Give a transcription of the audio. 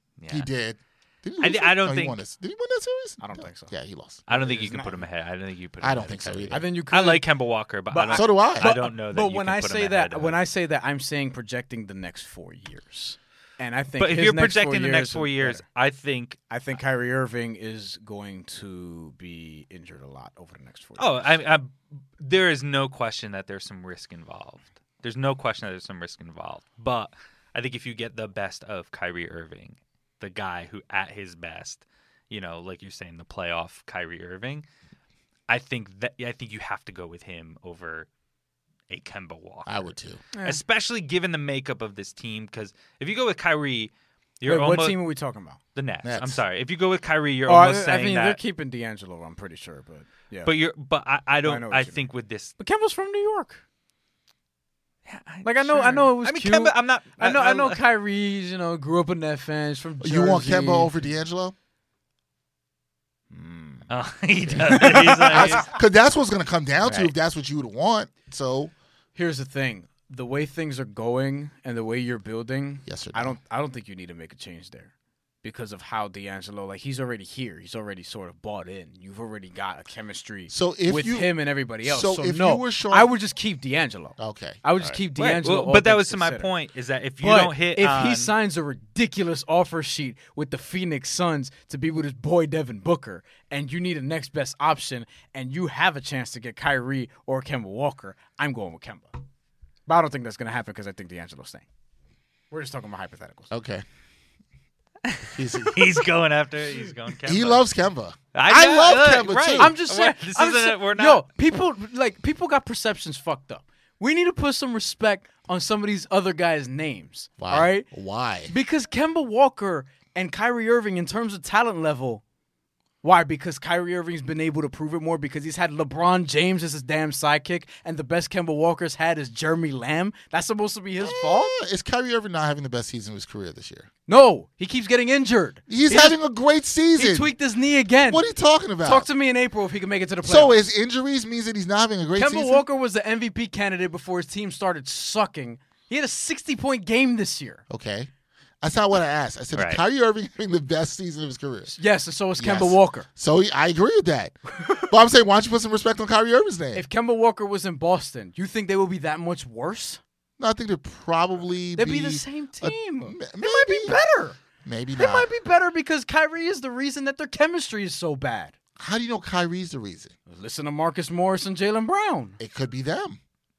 not- Yeah. He did. Did he I lose thi- it? I don't no, he think- won this. Did he win that series? I don't think so. Yeah, he lost. I don't think you It's can not- put him ahead. I don't think you put. Him I ahead don't of think so Kyrie. either. I think you. Could, I like Kemba Walker, but, But I don't, So do I. I don't know that. But you when can I put him say ahead that, of when him. I say that, I'm saying projecting the next four years. And I think. but if his you're next four projecting the years next is four years, better. I think. I think Kyrie Irving is going to be injured a lot over the next four. Oh, years. I, I, there is no question that there's some risk involved. There's no question that there's some risk involved. But I think if you get the best of Kyrie Irving, the guy who at his best, you know, like you're saying, the playoff Kyrie Irving, I think that I think you have to go with him over a Kemba Walker. I would too. Yeah. especially given the makeup of this team. Because if you go with Kyrie, you're Wait, almost what team are we talking about? the Nets. I'm Nets. sorry. If you go with Kyrie, you're Oh, I, almost I saying mean, they're that. keeping D'Angelo. I'm pretty sure, but yeah. But you're, but I, I I don't. know what I, you mean. think with this, but Kemba's from New York. Like I know, I sure. know it was I mean, cute. Kemba, I'm not. I know, I know. Kyrie, you know, grew up a net fan. He's from Jersey. You want Kemba over D'Angelo? Mm. Oh, he does. He's like, he's- Because that's what's going to come down to Right. if that's what you would want. So, Here's the thing: the way things are going and the way you're building, yes or no? I don't, I don't think you need to make a change there, because of how D'Angelo, like he's already here. He's already sort of bought in. You've already got a chemistry So if with you him and everybody else. so So, if no, you were showing- I would just keep D'Angelo. okay, I would just All right. keep Right, D'Angelo. well, all but that things was to my considered. point is that if you But don't hit if on- he signs a ridiculous offer sheet with the Phoenix Suns to be with his boy Devin Booker, and you need a next best option, and you have a chance to get Kyrie or Kemba Walker, I'm going with Kemba. But I don't think that's going to happen because I think D'Angelo's staying. We're just talking about hypotheticals. Oh. Okay. He's- he's going after. it, He's going. Kemba. he loves Kemba. I, I know, love look, Kemba, right. too. I'm just saying. What, This I'm isn't. just it, saying- we're not. Yo, people like people got perceptions fucked up. We need to put some respect on some of these other guys' names. Why? All right. Why? Because Kemba Walker and Kyrie Irving, in terms of talent level, why? Because Kyrie Irving's been able to prove it more because he's had LeBron James as his damn sidekick, and the best Kemba Walker's had is Jeremy Lamb. That's supposed to be his fault? Uh, Is Kyrie Irving not having the best season of his career this year? No, he keeps getting injured. He's he having a great just- season. he tweaked his knee again. what are you talking about? Talk to me in April if he can make it to the playoffs. so his injuries means that he's not having a great Kemba season. Walker was the MVP candidate before his team started sucking. He had a 60 point game this year. Okay, that's not what I asked. I said is Right. Kyrie Irving having the best season of his career. Yes, and so was Kemba Yes. Walker. So he- I agree with that. but I'm saying, why don't you put some respect on Kyrie Irving's name? If Kemba Walker was in Boston, you think they would be that much worse? no, I think they'd probably They'd be, the same team. m- they might be maybe. better. Maybe They not. might be better because Kyrie is the reason that their chemistry is so bad. How do you know Kyrie's the reason? Listen to Marcus Morris and Jalen Brown. It could be them.